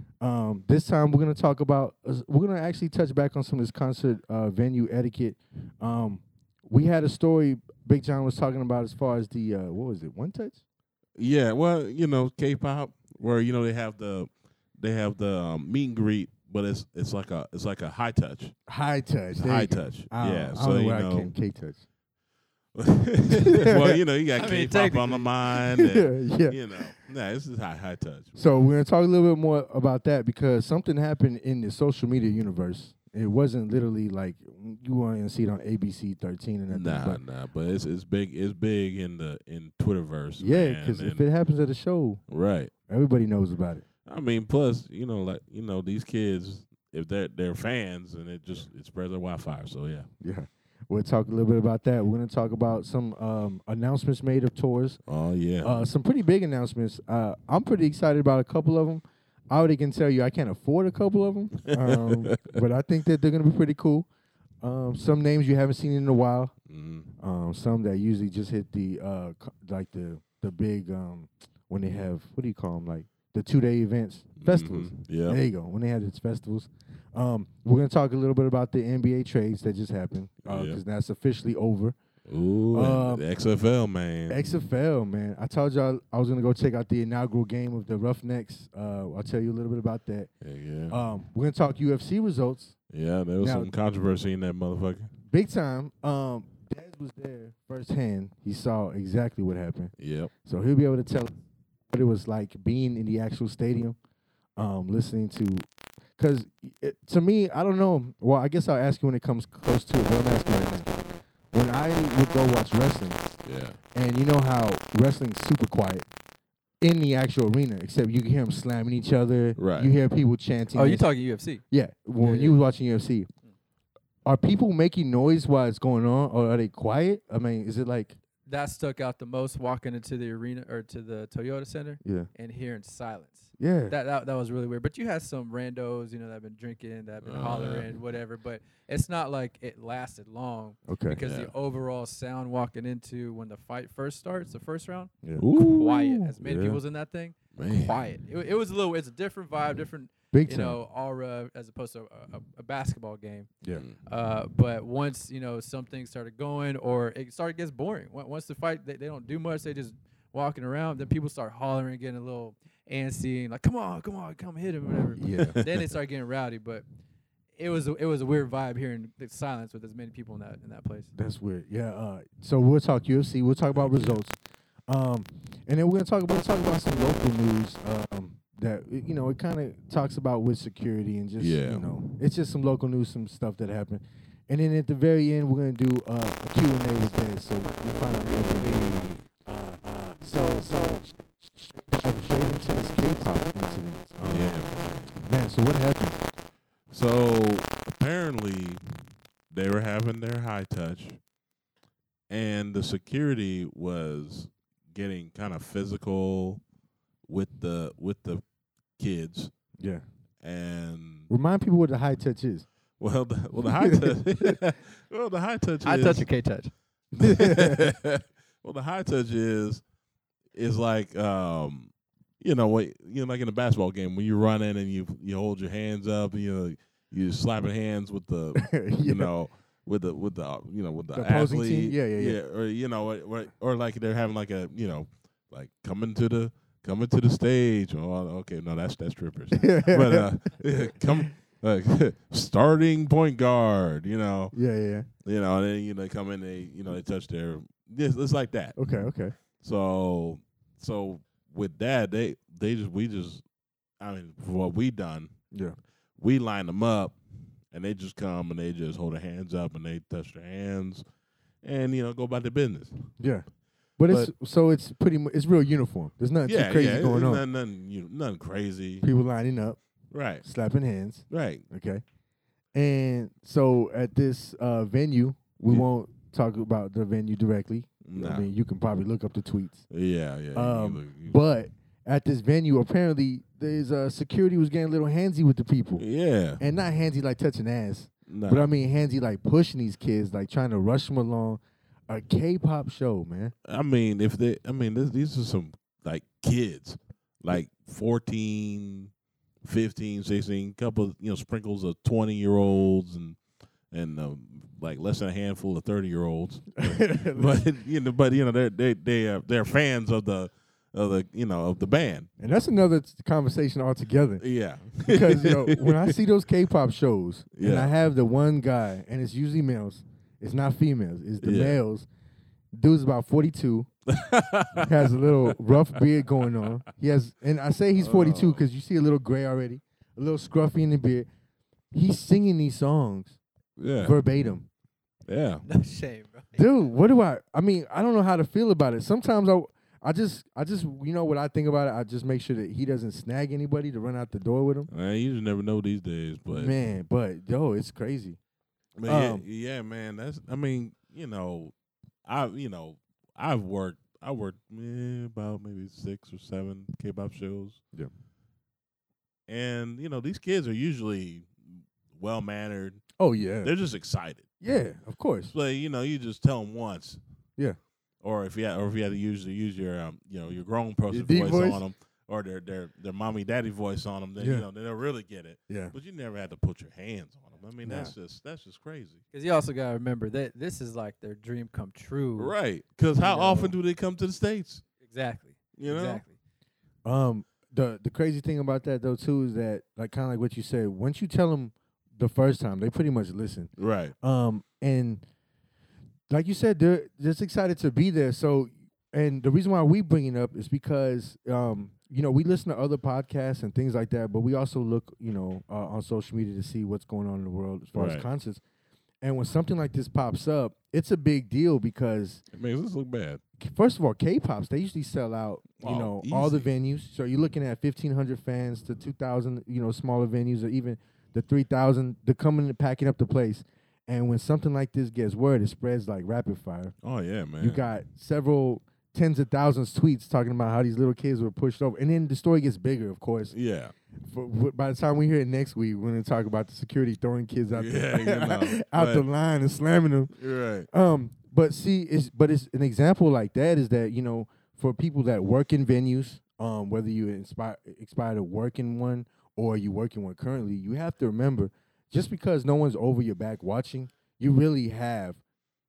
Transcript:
Um, this time we're gonna talk about uh, we're gonna actually touch back on some of this concert uh, venue etiquette. Um, we had a story Big John was talking about as far as the uh, what was it one touch? Yeah. Well, you know, K-pop, where you know they have the they have the um, meet and greet, but it's it's like a it's like a high touch. High touch. It's there high you go. touch. I don't- yeah. I don't So know you where I know. came K touch. well, you know, you got I mean, K-pop on the technically. mind. And, yeah, yeah. You know, nah, this is high high touch. So we're gonna talk a little bit more about that because something happened in the social media universe. It wasn't literally like you weren't gonna see it on ABC 13 and that. Nah, but nah, but it's it's big it's big in the in Twitterverse. yeah, man, because if and- it happens at a show, right, everybody knows about it. I mean, plus you know, like you know, these kids if they're they're fans and it just it spreads their Wi-Fi. So yeah, Yeah. We'll talk a little bit about that. We're going to talk about some um, announcements made of tours. oh yeah, Uh, some pretty big announcements. Uh, I'm pretty excited about a couple of them. I already can tell you I can't afford a couple of them, um, but I think that they're going to be pretty cool. Um, some names you haven't seen in a while. mm, Um, some that usually just hit the uh, co- like the the big um, when they have what do you call them like the two day events festivals. mhm, yeah. There you go. When they had its festivals, um, we're gonna talk a little bit about the NBA trades that just happened because Yeah. that's officially over. Ooh, Uh, the XFL man. XFL, man. I told y'all I was gonna go check out the inaugural game of the Roughnecks. Uh, I'll tell you a little bit about that. yeah, yeah. Um, we're gonna talk UFC results, Yeah, there was now- some controversy in that motherfucker. big time. Um, Dez was there firsthand. He saw exactly what happened, Yep. so he'll be able to tell us what it was like being in the actual stadium, um, listening to. Because to me, I don't know. Well, I guess I'll ask you when it comes close to it. But I'm asking right now. When I would go watch wrestling, Yeah. And you know how wrestling's super quiet in the actual arena, except you can hear them slamming each other. Right. You hear people chanting. Oh, you this- talking UFC? Yeah. When yeah. you was watching UFC, are people making noise while it's going on, or are they quiet? I mean, is it like That stuck out the most walking into the arena or to the Toyota Center yeah, and hearing silence. yeah, That, that that was really weird. But you had some randos, you know, that have been drinking, that have been Oh, yeah. hollering, whatever. But it's not like it lasted long okay, because Yeah. the overall sound walking into when the fight first starts, the first round, Ooh. quiet. As many yeah. people's in that thing, Man. quiet. It, it was a little. It's a different vibe, different big you time. know aura as opposed to a, a, a basketball game. Mm, Yeah. Uh, but once you know something started going, or it started gets boring. Once once the fight, they, they don't do much. They just walking around. Then people start hollering, getting a little antsy, and like, "Come on, come on, come hit him!" Whatever. Yeah. then they start getting rowdy. But it was a, it was a weird vibe hearing the silence with as many people in that in that place. That's weird. Yeah. Uh, so we'll talk UFC. We'll talk about results, um, and then we're gonna talk about talk about some local news. Um, that y- you know, it kind of talks about with security and just Yeah. you know, it's just some local news, some stuff that happened. And then at the very end, we're gonna do uh, a Q and A with Dez, so we find out. What they did. Uh, uh, so so sh- sh- straight into this K-pop incident. Um, Yeah. Man, so what happened? So apparently, they were having their high touch, and the security was getting kind of physical with the with the kids, Yeah. and Remind people what the high touch is. well, the, well, the high touch, well, the high touch, I is, touch a K touch. well, the high touch is is like um, you know what you know, like in a basketball game when you run in and you you hold your hands up, you know, you slapping hands with the yeah. you know with the with the you know with the, The opposing team? athlete, Yeah, yeah, yeah. or you know, or, or like they're having like a you know, like coming to the coming to the stage. Oh, okay, no, that's that's strippers, but uh, come. Like starting point guard, you know, yeah, yeah, yeah. you know, and then you know they come in, they you know they touch their, it's, it's like that. Okay, okay. So, so with that, they they just we just, I mean, for what we done, Yeah. we line them up, and they just come and they just hold their hands up and they touch their hands, and you know go about their business. Yeah. But, it's so it's pretty mu- it's real uniform. There's nothing yeah, too crazy yeah, it- going it's on. Nothing, nothing, you know, nothing crazy. People lining up, Right, slapping hands. right. Okay. And so at this uh, venue, we Yeah. won't talk about the venue directly. Nah. I mean, you can probably look up the tweets. yeah, yeah. you- Um, you look- you- But at this venue, apparently there's uh, security was getting a little handsy with the people. yeah, And not handsy like touching ass, nah. but I mean handsy like pushing these kids, like trying to rush them along. A K-pop show, man. I mean, if they, I mean, this, these are some like kids, like 14, 15, 16, couple, you know, sprinkles of 20 year olds and, and um, like less than a handful of 30 year olds. But, you know, but, you know, they're, they, they are, they're fans of the, of the, you know, of the band. And that's another t- conversation altogether. Yeah. Because you know, when I see those K-pop shows, and Yeah. I have the one guy, and it's usually males. It's not females. It's the Yeah. males. Dude's about forty-two. has a little rough beard going on. He has, and I say he's forty-two Oh. because you see a little gray already, a little scruffy in the beard. He's singing these songs yeah. verbatim. Yeah. No shame, bro. Dude, what do I? I mean, I don't know how to feel about it. Sometimes I, I just, I just, you know what I think about it. I just make sure that he doesn't snag anybody to run out the door with him. Man, you just never know these days, but Man, but yo, it's crazy. Man, yeah- Um, yeah, man. That's I mean, you know, I you know, I've worked I worked eh, about maybe six or seven K pop shows. Yeah. And, you know, these kids are usually well mannered. Oh yeah, They're just excited. yeah, of course. So you know, you just tell them once. Yeah. Or if you had, or if you had to use the use your um, you know your grown person deep voice, voice? on them or their their their mommy daddy voice on them, then Yeah. you know then they'll really get it. Yeah. But you never had to put your hands on them. I mean, Nah. that's just that's just crazy. Because you also gotta remember that this is like their dream come true. Right. Because You how often do know. they come to the States? Exactly. You know? Exactly. Um, the the crazy thing about that though too is that like kind of like what you said. Once you tell them the first time, they pretty much listen. Right. Um, and like you said, they're just excited to be there. So, and the reason why we bring it up is because, um, you know, we listen to other podcasts and things like that, but we also look, you know, uh, on social media to see what's going on in the world as far Right. as concerts. And when something like this pops up, it's a big deal because, It makes us look bad. k- first of all, K-pops they usually sell out, you Oh, know, all the easy. venues. So you're looking at fifteen hundred fans to two thousand, you know, smaller venues or even the three thousand. They're coming and packing up the place. And when something like this gets word, it spreads like rapid fire. Oh yeah, man. You got several tens of thousands tweets talking about how these little kids were pushed over, and then the story gets bigger, of course. yeah. For, wh- by the time we hear it next week, we're gonna talk about the security throwing kids out Yeah, the, you know, out the but- line and slamming them. You're right. Um, but see, it's but it's an example like that is that you know for people that work in venues, um, whether you inspire expire to work in one or you work in one currently, you have to remember just because no one's over your back watching, you really have